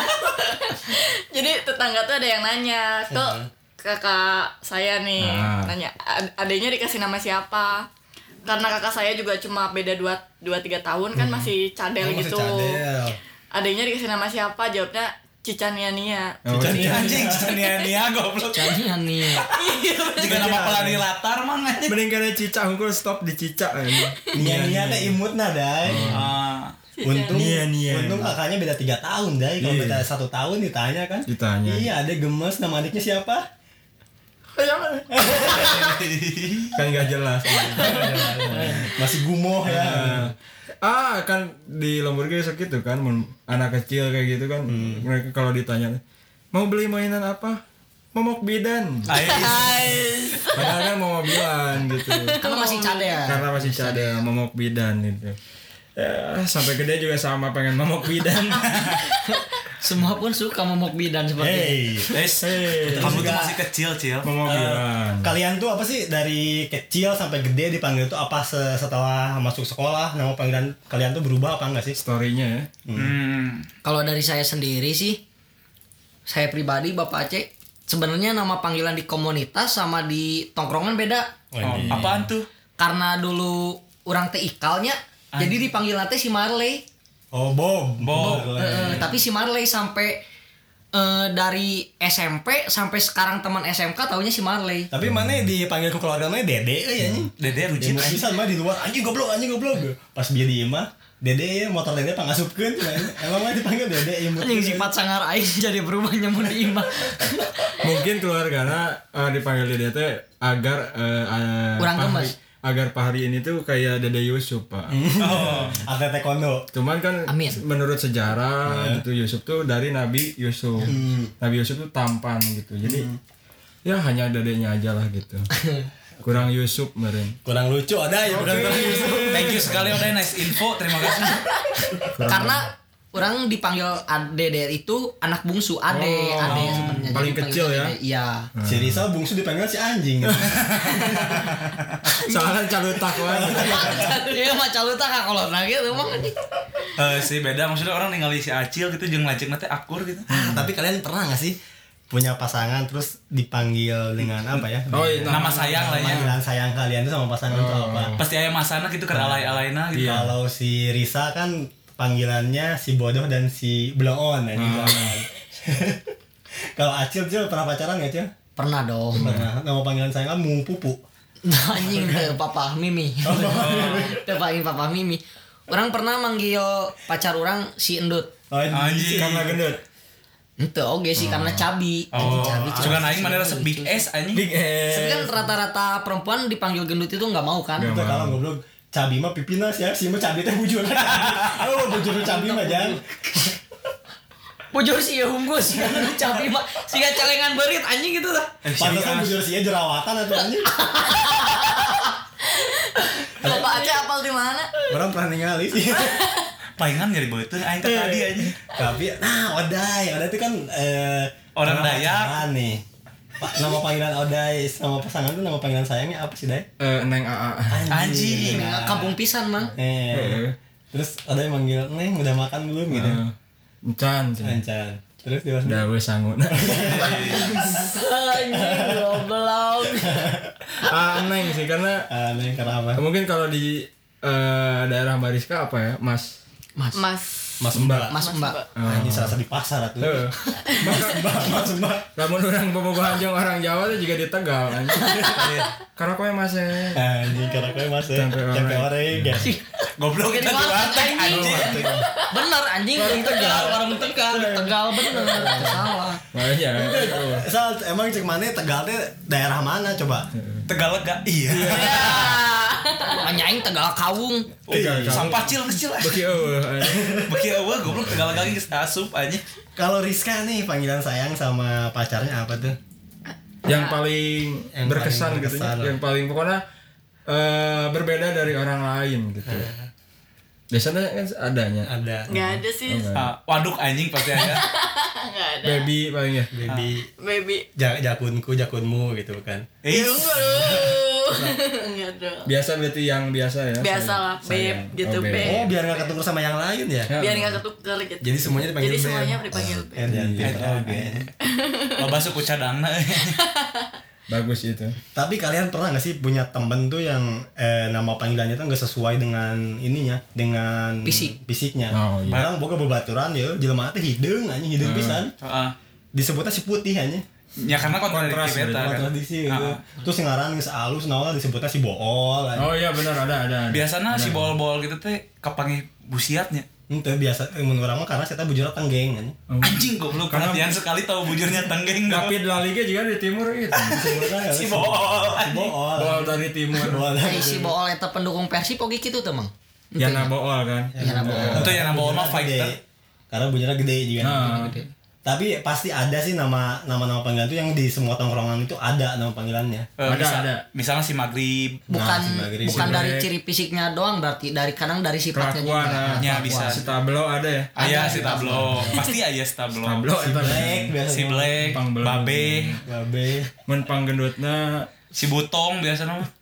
jadi tetangga tuh ada yang nanya ke kakak saya nih Ah. nanya "Ad- adeknya dikasih nama siapa karena kakak saya juga cuma beda 2 2 3 tahun kan masih cadel Oh, masih gitu. cadel. Adanya dikasih nama siapa? Jawabnya Cicaniania. Oh, Jadi anjing, Nia Nia goblok. Kalian Iya nih. Jika nama pelari latar mang anjing. Mending karena cicak hukum stop di cicak aja. Nia-nia teh imut nah, Day. Ah, Untung Nia-nia. untung kakaknya beda 3 tahun, Day. Kalau Iya. beda 1 tahun ditanya kan. Ditanya. Iya, ada gemes nama adiknya siapa? kan nggak jelas. Masih gumoh Iya. ya. ah kan di Lemburger sok gitu kan men- anak kecil kayak gitu kan mereka kalau ditanya mau beli mainan apa momok bidan padahal kan mau mobilan gitu Kan masih cadel. karena masih ada momok bidan gitu ya, sampai gede juga sama pengen momok bidan Semua pun suka momok bidan seperti itu. Hey, guys, Hei, kamu tuh masih kecil, Cil. momok Iya. bidan kalian tuh apa sih dari kecil sampai gede dipanggil tuh apa se- setelah masuk sekolah nama panggilan kalian tuh berubah apa enggak sih? storynya ya Hmm. Kalau dari saya sendiri sih, saya pribadi Bapak Aceh, sebenarnya nama panggilan di komunitas sama di tongkrongan beda. Oh, apaan tuh? Karena dulu orang teh ikalnya, jadi dipanggil teh si Marley. Oh, Bob. Bob. Oh, Eh, tapi si Marley sampai eh, dari SMP sampai sekarang teman SMK taunya si Marley. Tapi mana dipanggil ke keluarga mana Dede euy anjing. Ya Dede rujit mau anjing. pisan mah di luar anjing goblok anjing goblok. Pas dia di imah, Dede motor Dede pangasupkeun cenah. Emang mah dipanggil Dede imut. Anjing sifat sangar aing jadi berubah nyamun di imah. mungkin keluarga dipanggil dede teh agar eh, eh, Kurang Fahri- gemes. Hmm. agar Fahri ini tuh kayak dede Yusuf pak Atlet taekwondo. Cuman kan Amin. menurut sejarah gitu Yusuf tuh dari Nabi Yusuf. Hmm. Nabi Yusuf tuh tampan gitu. Jadi ya hanya dadanya aja lah gitu. Kurang Yusuf meren. Kurang lucu ada ya bukan kurang lucu. Thank you sekali udah nice info, terima kasih. Kurang Karena orang dipanggil Ade der itu anak bungsu Ade, Oh, Ade sebenarnya. paling Jadi kecil dipanggil ya? Ade, Iya. Si Rizal bungsu dipanggil si anjing. soalnya kan calutak banget. Iya mah caluta kak kalau nah gitu mah anjing. Eh sih beda maksudnya orang ningali si Acil gitu jeung lajeng nanti akur gitu. Tapi kalian pernah gak sih punya pasangan terus dipanggil dengan apa ya? Oh, iya, Nama sayang lah ya. Panggilan sayang Oh, kalian tuh sama pasangan tuh apa? Pasti ayam masana gitu ke alay-alayna gitu. Kalau si Risa kan panggilannya si bodoh dan si bloon ya, Kalau Acil Cil pernah pacaran gak Cil? Pernah dong. Pernah. Nama panggilan sayang kan Mung Pupu. Nah, anjing teu papa Mimi. Oh. Teu panggil papa Mimi. Orang pernah manggil pacar orang si Endut. Oh, Anjing. Karena gendut. Itu oke sih karena cabi. Oh, Anjing, cabi, cabi. juga aing mana rasa big S anjing. Big Tapi eh. kan rata-rata perempuan dipanggil gendut itu nggak mau kan? Iya. Nggak. Itu kalau goblok cabi mah pipinas ya, si mah cabi teh bujur. Oh, bujur cabi mah jangan. Bujur sih ya hunggus, cabi mah siga celengan berit anjing gitu lah. Eh, Pantesan bujur sih jerawatan atau anjing. Bapak aja apal di mana? Orang pernah ningali sih. Palingan nyari beuteung aing teh tadi anjing. Tapi nah Odai, Odai itu kan eh, Orang pernah Dayak. pacaran nih. Pa- Nama panggilan Odai sama pasangan tuh nama panggilan sayangnya apa sih, Dai? Eh, Neng AA. Anjing. Nah, Kampung pisan mang. Eh. Terus Odai manggil, "Neng, udah makan belum?" gitu. Eh, Encan. cenah. Lancar. Terus dia Dah we sangu. Anjing goblok. Ah, Neng sih karena Ah, Neng karena apa? mungkin kalau di eh, daerah Bariska apa ya, Mas? Mas, Mas. Mas Mbak. Mas Mbak. Anjing serasa di pasar atuh. Eh. Mas Mbak, Mas Mbak. Namun orang pemugohan jeung orang Jawa itu juga di Tegal anjing. eh. Iya. Karena kowe masih Anjing karena kowe Mas. ya. Tempe Tempe orek. orek. ya. Goblok Jadi kita di warteg, warteg anjing. anjing. Bener anjing warung Tegal, warung Tegal, di Tegal bener. Salah. Makanya. Sal, emang cek mana Tegal teh daerah mana coba? Tegal lega. Iya. Anjing Tegal Kawung. Tegal, Tegal. Sampah cil kecil. anjing. Beki eueuh. anjing. Beki eueuh goblok Tegal lega geus asup anjing. Kalau Rizka nih panggilan sayang sama pacarnya apa tuh? Yang paling Yang berkesan paling gitu ya. berkesan lah. Yang paling pokoknya eh, berbeda dari orang lain gitu. Eh. Biasanya kan adanya. Ada Nggak ada sih. Ah, waduk anjing pasti ada. Nggak ada. Baby paling ya. baby Baby. ja- jakunku jakunmu gitu kan Eh, Tunggu dulu. Nggak ada. Biasa berarti yang biasa ya. Biasa lah, Sayang. Beb, gitu, Oh, Beb. Beb. oh biar nggak ketukar sama yang lain ya Ya. Biar nggak ketuker gitu. jadi semuanya dipanggil Jadi semuanya Iya, Beb. iya. Oh, gitu. dipanggil Beb. Eh, jangan tipe, oke. loba suku cadangna. bagus itu Tapi kalian pernah nggak sih punya temen tuh yang eh, nama panggilannya tuh nggak sesuai dengan ininya, dengan Fisik. fisiknya. Oh, iya. Barang boga bebaturan ya, jelema teh hideung anjing hideung pisan. Heeh. Disebutnya si putih anjing. Ah. Ya karena kontradiksi Kontras, beta berarti kan. Kontradiksi gitu. Ah. Terus ngaran geus alus naon disebutnya si bool. kan? anjing. oh iya benar ada ada ada. Biasanya si bol-bol gitu teh kepangi busiatnya. Itu biasa eh, menurut orang mah karena kita bujur tenggeng anjing. Anjing goblok perhatian sekali tahu bujurnya tenggeng tapi La Liga juga di timur itu Disebutnya Si bool. kan ya, Si bool. bola dari timur Bool. Eh, si bool eta pendukung Persib oge gitu tuh, Mang. Iya, Itu Iya, Yana Bool kan Yana Bool. Itu yang nama bool mah Bujurnya fighter. gede. Karena bujurnya gede juga. Ah. nah Tapi pasti ada sih nama nama nama panggilan tuh yang di semua tongkrongan itu ada nama panggilannya. Eh, Ada, misa- ada. Misalnya si Maghrib. Bukan Nah, si Bagri, bukan si dari Bagri. ciri fisiknya doang berarti dari kadang dari sifatnya Kelakuan, ah. juga. Ya bisa. si Tablo ada ya Ayah Iya, si tablo. Pasti ayah si tablo. Tablo Si itu Black biasanya. Hmm. Si Black, Pang Belum. Babe, Babe. menpang gendutna si Butong biasanya mah.